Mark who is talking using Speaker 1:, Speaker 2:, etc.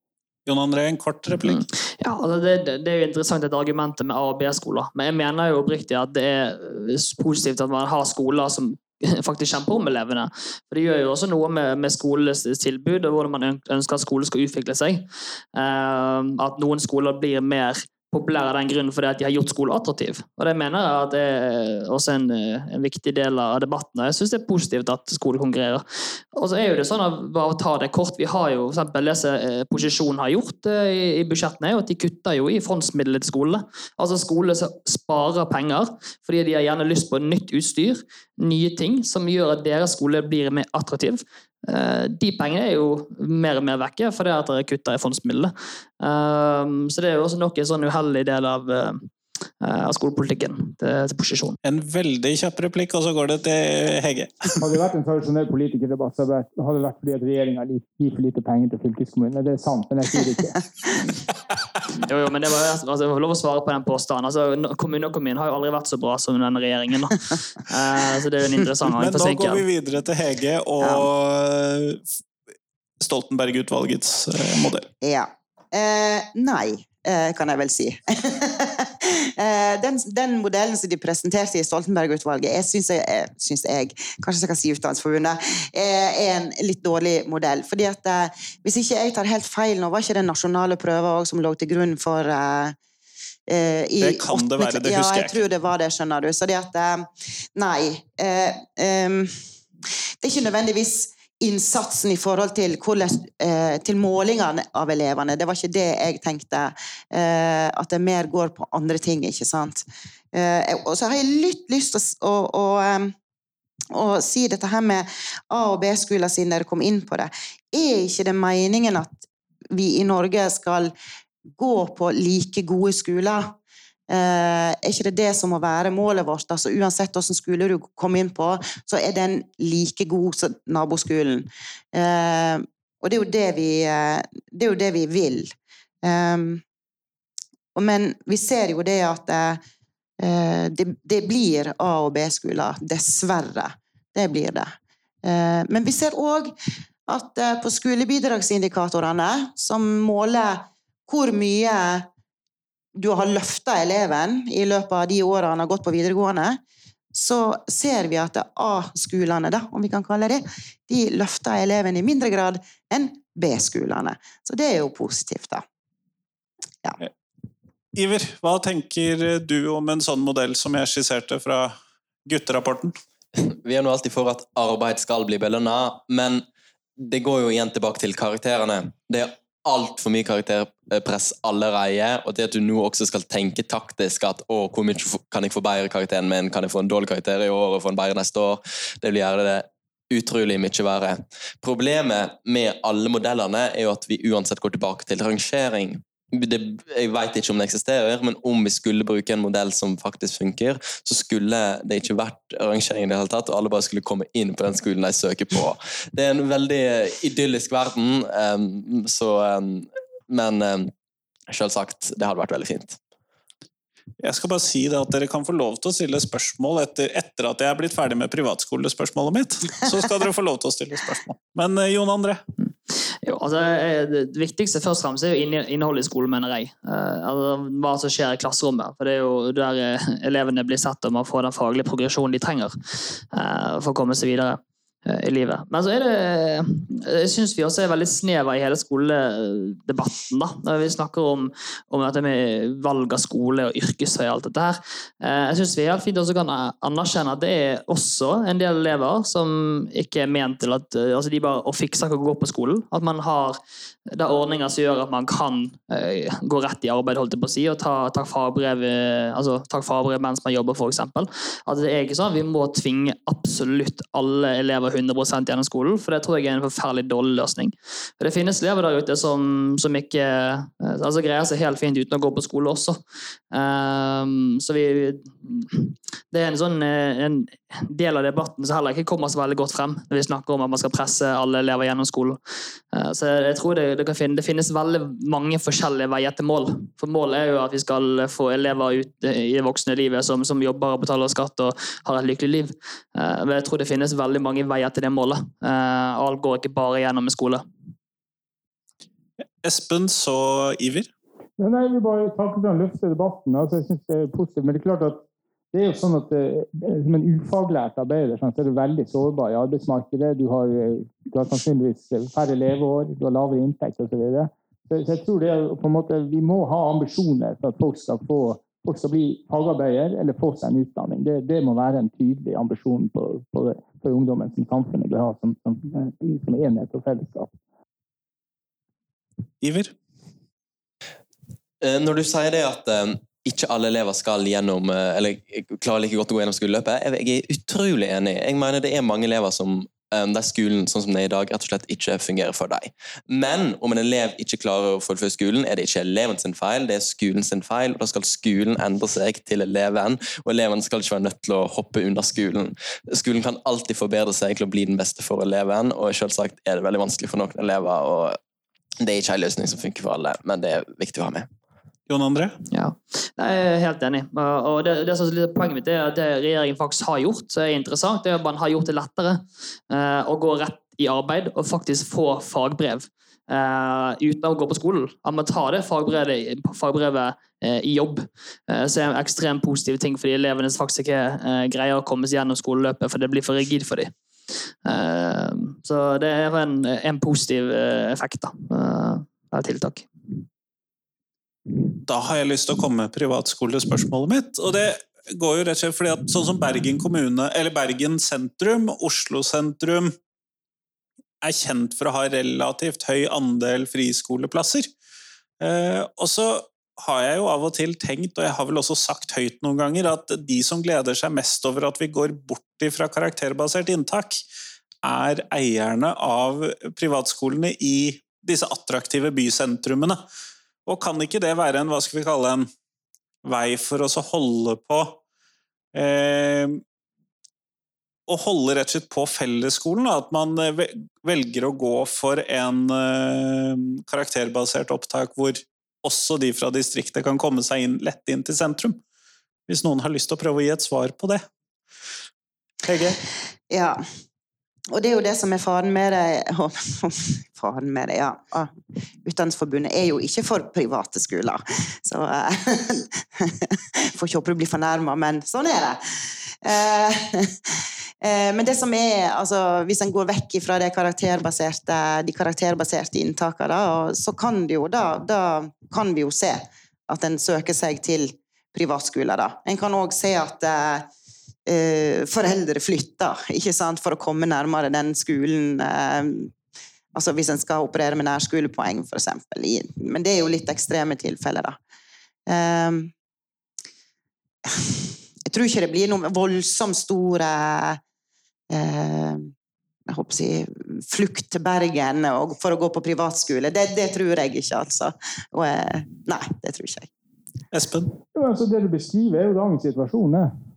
Speaker 1: Jon André, en kort replikk. Mm.
Speaker 2: Ja, altså det, det, er jo interessant et argument med A- og B-skoler. Men jeg mener jo oppriktig at det er positivt at man har skoler som faktisk kjemper om elevene. For Det gjør jo også noe med, med skolenes tilbud og hvordan man ønsker at skolen skal utvikle seg. Uh, at noen skoler blir mer populære av den grunn fordi at de har gjort skole attraktiv. Og det mener jeg at det er også en, en viktig del av debatten. og Jeg syns det er positivt at skole konkurrerer. Og så er jo det sånn at bare å ta det kort, Vi har jo eksempel det som eh, posisjonen har gjort eh, i, i budsjettene, er jo at de kutter jo i fondsmidlene til skolene. Altså som sparer penger fordi de har gjerne lyst på nytt utstyr, nye ting som gjør at deres skole blir mer attraktiv. Eh, de pengene er jo mer og mer vekke fordi at dere kutter i fondsmidlene. Eh, så det er jo også nok en sånn uheldig del av eh, av skolepolitikken til, posisjonen.
Speaker 1: En veldig kjapp replikk, og så går det til Hege.
Speaker 3: Hadde det vært en tradisjonell politikerdebatt, hadde det vært fordi at regjeringa gir for lite penger til fylkeskommunene. Det er sant, men jeg sier det ikke.
Speaker 2: jo, jo, men det var altså, lov å svare på den påstanden. Altså, Kommuneøkonomien har jo aldri vært så bra som denne regjeringen. Uh, så det er jo en interessant
Speaker 1: Men nå går vi videre til Hege og ja. Stoltenberg-utvalgets uh, modell.
Speaker 4: Ja. Uh, nei. Eh, kan jeg vel si. Eh, den, den, modellen som de presenterte i Stoltenberg-utvalget, syns jeg, synes jeg, kanskje jeg kan si Utdanningsforbundet, er en litt dårlig modell. fordi at Hvis ikke jeg tar helt feil nå, var ikke det nasjonale prøver som lå til grunn for
Speaker 1: uh, i, det kan det være, det husker jeg
Speaker 4: Ja, jeg tror det var det, skjønner du. Så det at Nei. Uh, um, det er ikke nødvendigvis innsatsen i forhold til, eh, til målingene av elevene. Det var ikke det jeg tenkte. Eh, at det mer går på andre ting, ikke sant. Eh, og så har jeg litt lyst til å, å, å si dette her med A- og B-skoler, siden dere kom inn på det. Er ikke det meningen at vi i Norge skal gå på like gode skoler? Eh, er ikke det det som må være målet vårt? Altså, uansett hvilken skole du kommer inn på, så er den like god som naboskolen. Eh, og det er jo det vi, det det jo det vi vil. men vi ser jo det at det, det blir A- og B-skoler. Dessverre. Det blir det. men vi ser òg at på skolebidragsindikatorene, som måler hvor mye du har løfta eleven i løpet av de årene han har gått på videregående, så ser vi at A-skolene, da, om vi kan kalle det, de løfter eleven i mindre grad enn B-skolene. Så det er jo positivt, da.
Speaker 1: Iver, hva tenker du om en sånn modell som jeg skisserte fra gutterapporten?
Speaker 5: Vi er nå alltid for at arbeid skal bli belønna, men det går jo igjen tilbake til karakterene. Det er altfor mye karakterpress allerede, og det at du nå også skal tenke taktisk at å, hvor mye kan jeg få bedre karakteren min, kan jeg få en dårlig karakter i år og få en bedre neste år, det vil gjøre det utrolig mye verre. Problemet med alle modellene er jo at vi uansett går tilbake til rangering det, jeg vet ikke om det eksisterer, men om vi skulle bruke en modell som faktisk funker, så skulle det ikke vært rangering i det hele tatt, og alle bare skulle komme inn på den skolen de søker på. Det er en veldig idyllisk verden, um, så um, Men um, selvsagt, det hadde vært veldig fint.
Speaker 1: Jeg skal bare si det at Dere kan få lov til å stille spørsmål etter, etter at jeg er blitt ferdig med privatskolespørsmålet mitt. Så skal dere få lov til å stille spørsmål. Men eh, Jon André?
Speaker 2: Jo, altså, eh, det viktigste først og fremst er jo innholdet i skolen, mener jeg. Uh, altså, hva som skjer i klasserommet. For Det er jo der elevene blir sett om å få den faglige progresjonen de trenger for å komme seg videre. Eh, i livet. Men så er det Jeg syns vi også er veldig sneva i hele skoledebatten. da, Når vi snakker om, om dette med valg av skole og yrkesvei og alt dette her. Eh, jeg syns vi helt fint også kan anerkjenne at det er også en del elever som ikke er ment til at eh, altså de bare og fikser ikke å gå på skolen. At man har er ordninger som gjør at man kan gå rett i arbeid holdt jeg på å si, og ta, ta, fagbrev, altså, ta fagbrev mens man jobber, f.eks. At det er ikke sånn vi må tvinge absolutt alle elever 100 gjennom skolen, for det tror jeg er en forferdelig dårlig løsning. For Det finnes elever der ute som, som ikke eh, altså greier seg helt fint uten å gå på skole også. Um, så vi Det er en sånn eh, en del av debatten som heller ikke kommer så veldig godt frem når vi snakker om at man skal presse alle elever gjennom skolen. Uh, så jeg tror det, det, finne, det, finnes veldig mange forskjellige veier til mål. For målet er jo at vi skal få elever ut i det voksne livet som, som jobber og betaler skatt og har et lykkelig liv. Uh, men jeg tror det finnes veldig mange veier til det målet. Eh, alt går ikke bare gjennom en skole.
Speaker 1: Espen, så Iver?
Speaker 3: Nei, jeg vil bare takke for den løfte debatten. Altså, jeg synes det er positivt, men det er klart at det er jo sånn at eh, Som en ufaglært arbeider så er du veldig sårbar i arbeidsmarkedet. Du har, eh, du har sannsynligvis færre leveår, du har lavere inntekt osv. Så, videre. så så jeg tror det er på en måte, vi må ha ambisjoner for at folk skal få folk skal bli fagarbeider eller få seg en utdanning. Det, det må være en tydelig ambisjon på, på det for ungdommen som samfunnet bør ha som, som, som enhet og fellesskap.
Speaker 1: Iver?
Speaker 5: Eh, når du sier det at ikke alle elever skal gjennom, eller klarer like godt å gå gjennom skoleløpet, jeg er utrolig enig. Jeg mener det er mange elever som um, der skolen sånn som det er i dag, rett og slett ikke fungerer for deg. Men om en elev ikke klarer å fullføre skolen, er det ikke eleven sin feil, det er skolen sin feil. og Da skal skolen endre seg til eleven, og eleven skal ikke være nødt til å hoppe under skolen. Skolen kan alltid forbedre seg til å bli den beste for eleven, og selvsagt er det veldig vanskelig for noen elever. og Det er ikke en løsning som funker for alle, men det er viktig å ha med.
Speaker 1: Jon André?
Speaker 2: Ja, jeg er helt enig. Og det, det som er Poenget mitt er at det regjeringen faktisk har gjort, så er interessant, det er at man har gjort det lettere uh, å gå rett i arbeid og faktisk få fagbrev. Uh, uten å gå på skolen. At man tar det fagbrevet, fagbrevet uh, i jobb. Så er det en ekstremt positiv ting fordi elevene faktisk ikke greier å komme seg gjennom skoleløpet, for det blir for rigid for dem. så det er en, en positiv effekt av tiltak.
Speaker 1: Da har jeg lyst til å komme med privatskolespørsmålet mitt. og det går jo rett og slett fordi at sånn som Bergen kommune, eller Bergen sentrum, Oslo sentrum er kjent for å ha relativt høy andel friskoleplasser. Eh, og så har jeg jo av og til tenkt, og jeg har vel også sagt høyt noen ganger, at de som gleder seg mest over at vi går bort fra karakterbasert inntak, er eierne av privatskolene i disse attraktive bysentrumene. Og kan ikke det være en hva skal vi kalle en vei for oss å holde på eh, Å holde rett og slett på fellesskolen? At man eh, velger å gå for en eh, karakterbasert opptak hvor også de fra distriktet kan komme seg inn, lett inn til sentrum? Hvis noen har lyst til å prøve å gi et svar på det. Hege?
Speaker 4: Ja, og det er jo det som er faren med det Faren med det, ja. Utdanningsforbundet er jo ikke for private skoler. Så Får ikke håpe du blir fornærma, men sånn er det. Eh, eh, men det som er, altså, hvis en går vekk fra karakterbaserte, de karakterbaserte inntakene, så kan, jo, da, da kan vi jo se at en søker seg til privatskoler. En kan òg se at eh, foreldre flytter ikke sant, for å komme nærmere den skolen eh, altså Hvis en skal operere med nærskolepoeng, f.eks. Men det er jo litt ekstreme tilfeller, da. Um, jeg tror ikke det blir noen voldsomt store eh, jeg håper å si, flukt til Bergen for å gå på privatskole. Det, det tror jeg ikke, altså. Og, eh, nei, det tror ikke jeg.
Speaker 1: Espen?
Speaker 3: Jo, altså det du beskriver, er jo dagens situasjon.